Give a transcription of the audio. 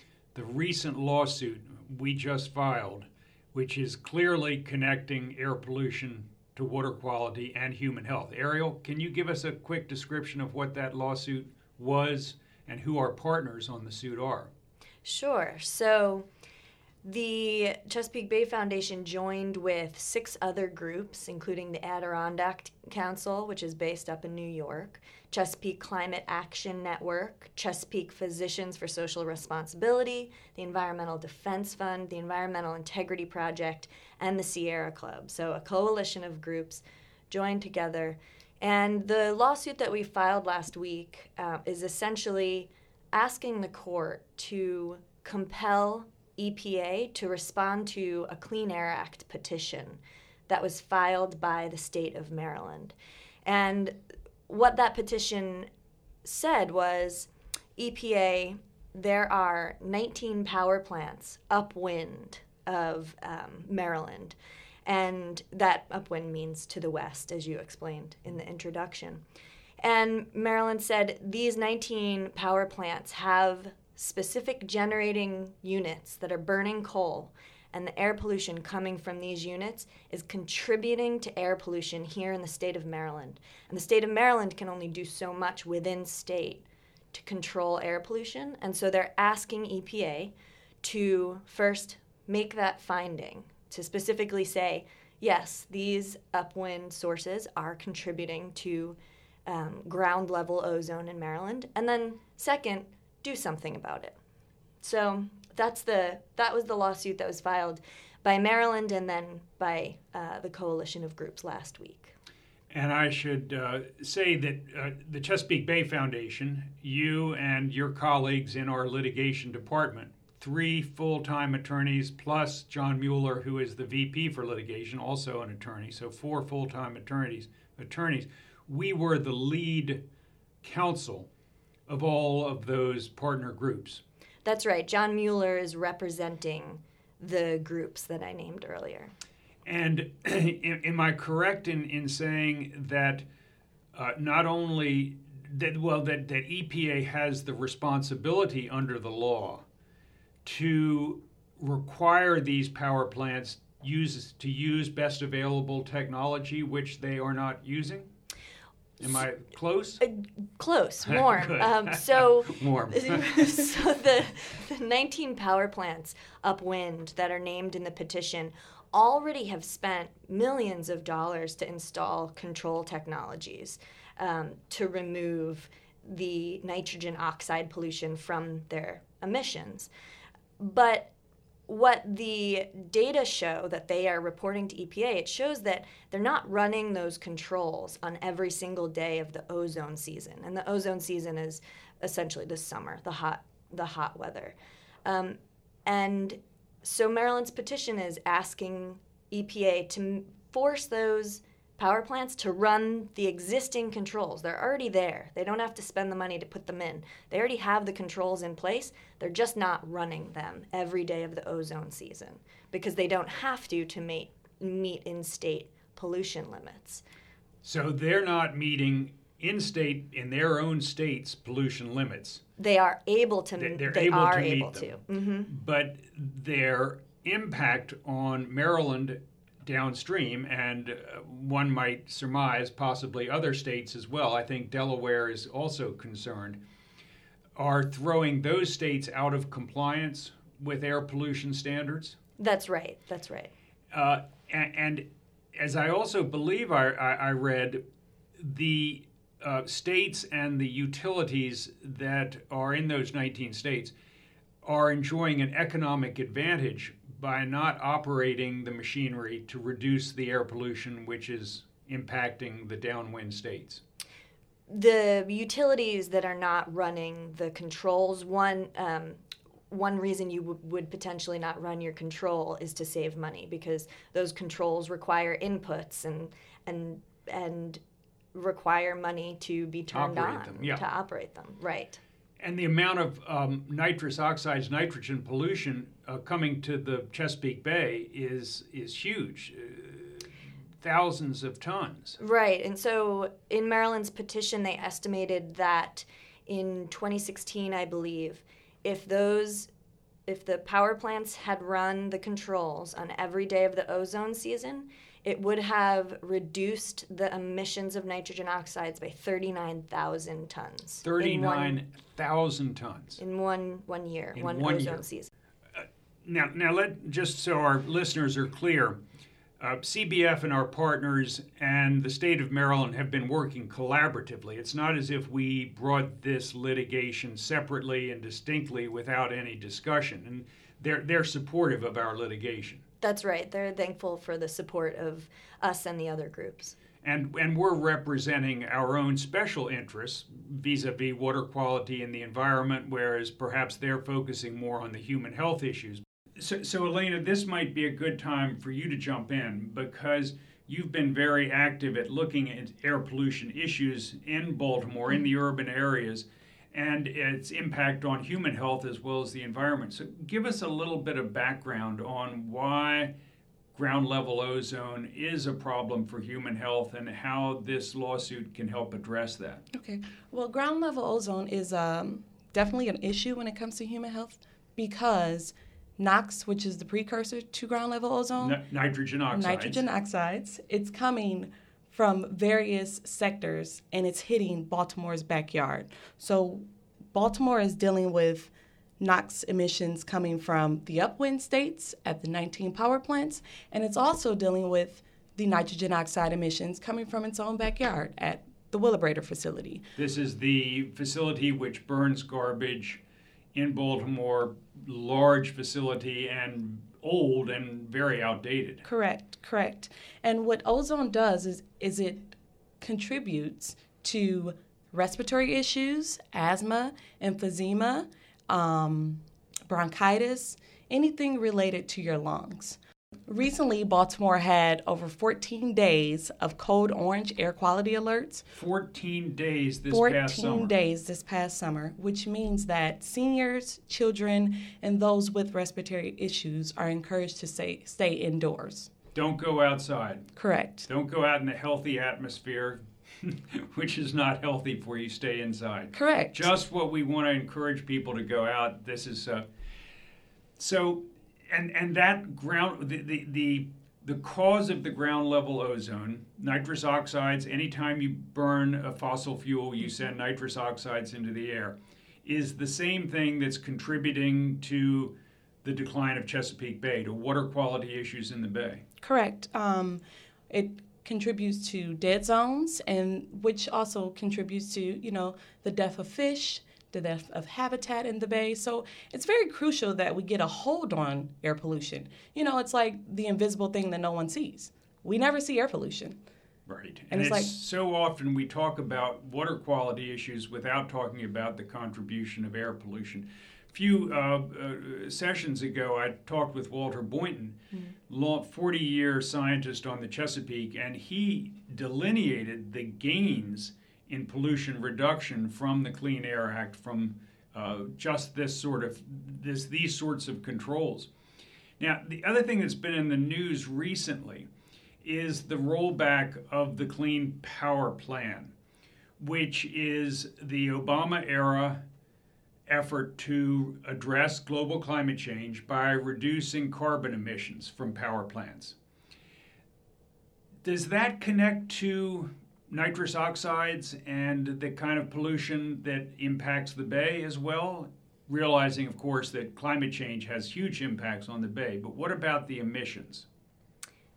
the recent lawsuit we just filed, which is clearly connecting air pollution to water quality and human health. Ariel, can you give us a quick description of what that lawsuit was and who our partners on the suit are? Sure. So the Chesapeake Bay Foundation joined with six other groups, including the Adirondack Council, which is based up in New York, Chesapeake Climate Action Network, Chesapeake Physicians for Social Responsibility, the Environmental Defense Fund, the Environmental Integrity Project, and the Sierra Club. So a coalition of groups joined together. And the lawsuit that we filed last week uh, is essentially asking the court to compel EPA to respond to a Clean Air Act petition that was filed by the state of Maryland. And what that petition said was EPA, there are 19 power plants upwind of um, Maryland. And that upwind means to the west, as you explained in the introduction. And Maryland said these 19 power plants have specific generating units that are burning coal, and the air pollution coming from these units is contributing to air pollution here in the state of Maryland. And the state of Maryland can only do so much within state to control air pollution, and so they're asking EPA to first make that finding, to specifically say, yes, these upwind sources are contributing to um, ground level ozone in Maryland, and then second, do something about it. So that's the that was the lawsuit that was filed by Maryland and then by uh, the coalition of groups last week. And I should uh, say that uh, the Chesapeake Bay Foundation, you and your colleagues in our litigation department, three full time attorneys plus John Mueller, who is the VP for litigation, also an attorney, so four full time attorneys. Attorneys, we were the lead counsel of all of those partner groups. That's right. John Mueller is representing the groups that I named earlier. And am I correct in, in saying that uh, not only that well that, that EPA has the responsibility under the law to require these power plants use to use best available technology which they are not using? Am I close? Uh, close, warm. Um, so, Warm. so the, the 19 power plants upwind that are named in the petition already have spent millions of dollars to install control technologies um, to remove the nitrogen oxide pollution from their emissions. But what the data show that they are reporting to EPA, it shows that they're not running those controls on every single day of the ozone season. And the ozone season is essentially the summer, the hot, the hot weather. Um, and so Maryland's petition is asking EPA to force those power plants to run the existing controls. They're already there. They don't have to spend the money to put them in. They already have the controls in place. They're just not running them every day of the ozone season because they don't have to to meet, meet in state pollution limits. So they're not meeting in state, in their own states, pollution limits. They are able to. They- they're they able are to meet able them. to. hmm but their impact on Maryland downstream, and uh, one might surmise possibly other states as well, I think Delaware is also concerned, are throwing those states out of compliance with air pollution standards. That's right. That's right. Uh, and, and as I also believe I, I, I read, the uh, states and the utilities that are in those 19 states are enjoying an economic advantage by not operating the machinery to reduce the air pollution, which is impacting the downwind states. the utilities that are not running the controls one um, one reason you w- would potentially not run your control is to save money because those controls require inputs and and and require money to be turned Operate on them, yeah. to operate them right And the amount of um, nitrous oxides, nitrogen pollution uh, coming to the Chesapeake Bay is is huge, uh, thousands of tons. Right. And so in Maryland's petition, they estimated that in 2016, I believe, if those if the power plants had run the controls on every day of the ozone season, it would have reduced the emissions of nitrogen oxides by 39,000 tons. in one- Thirty-nine thousand tons. In one, one year, In one, one ozone year. season. Now, now let just so our listeners are clear, uh, CBF and our partners and the state of Maryland have been working collaboratively. It's not as if we brought this litigation separately and distinctly without any discussion, and they're they're supportive of our litigation. That's right. They're thankful for the support of us and the other groups. And, and we're representing our own special interests vis-a-vis water quality and the environment, whereas perhaps they're focusing more on the human health issues. So, so Elena, this might be a good time for you to jump in because you've been very active at looking at air pollution issues in Baltimore, in the urban areas, and its impact on human health as well as the environment. So, give us a little bit of background on why ground level ozone is a problem for human health and how this lawsuit can help address that. Okay. Well, ground level ozone is um, definitely an issue when it comes to human health because NOx, which is the precursor to ground level ozone, Ni- nitrogen oxides. nitrogen oxides, it's coming from various sectors and it's hitting Baltimore's backyard. So Baltimore is dealing with NOx emissions coming from the upwind states at the 19 power plants, and it's also dealing with the nitrogen oxide emissions coming from its own backyard at the Wheelabrator facility. This is the facility which burns garbage in Baltimore, large facility and old and very outdated. Correct, correct. And what ozone does is is it contributes to respiratory issues, asthma, emphysema, um, bronchitis, anything related to your lungs. Recently, Baltimore had over 14 days of code orange air quality alerts. 14 days this 14 past summer. 14 days this past summer, which means that seniors, children, and those with respiratory issues are encouraged to stay, stay indoors. Don't go outside. Correct. Don't go out in a healthy atmosphere, which is not healthy for you. Stay inside. Correct. Just what we want to encourage people to go out. This is uh, so, and and that ground the the, the the cause of the ground level ozone, nitrous oxides, anytime you burn a fossil fuel, you send nitrous oxides into the air, is the same thing that's contributing to the decline of Chesapeake Bay, to water quality issues in the bay. Correct. Um, it contributes to dead zones, and which also contributes to you know the death of fish, the death of habitat in the bay. So it's very crucial that we get a hold on air pollution. You know, it's like the invisible thing that no one sees. We never see air pollution. Right. And, and it's, it's like so often we talk about water quality issues without talking about the contribution of air pollution. A few uh, uh, sessions ago, I talked with Walter Boynton, mm-hmm. 40 year scientist on the Chesapeake, and he delineated the gains in pollution reduction from the Clean Air Act, from uh, just this sort of this these sorts of controls. Now, the other thing that's been in the news recently is the rollback of the Clean Power Plan, which is the Obama era effort to address global climate change by reducing carbon emissions from power plants. Does that connect to nitrous oxides and the kind of pollution that impacts the bay as well, realizing, of course, that climate change has huge impacts on the bay. But what about the emissions?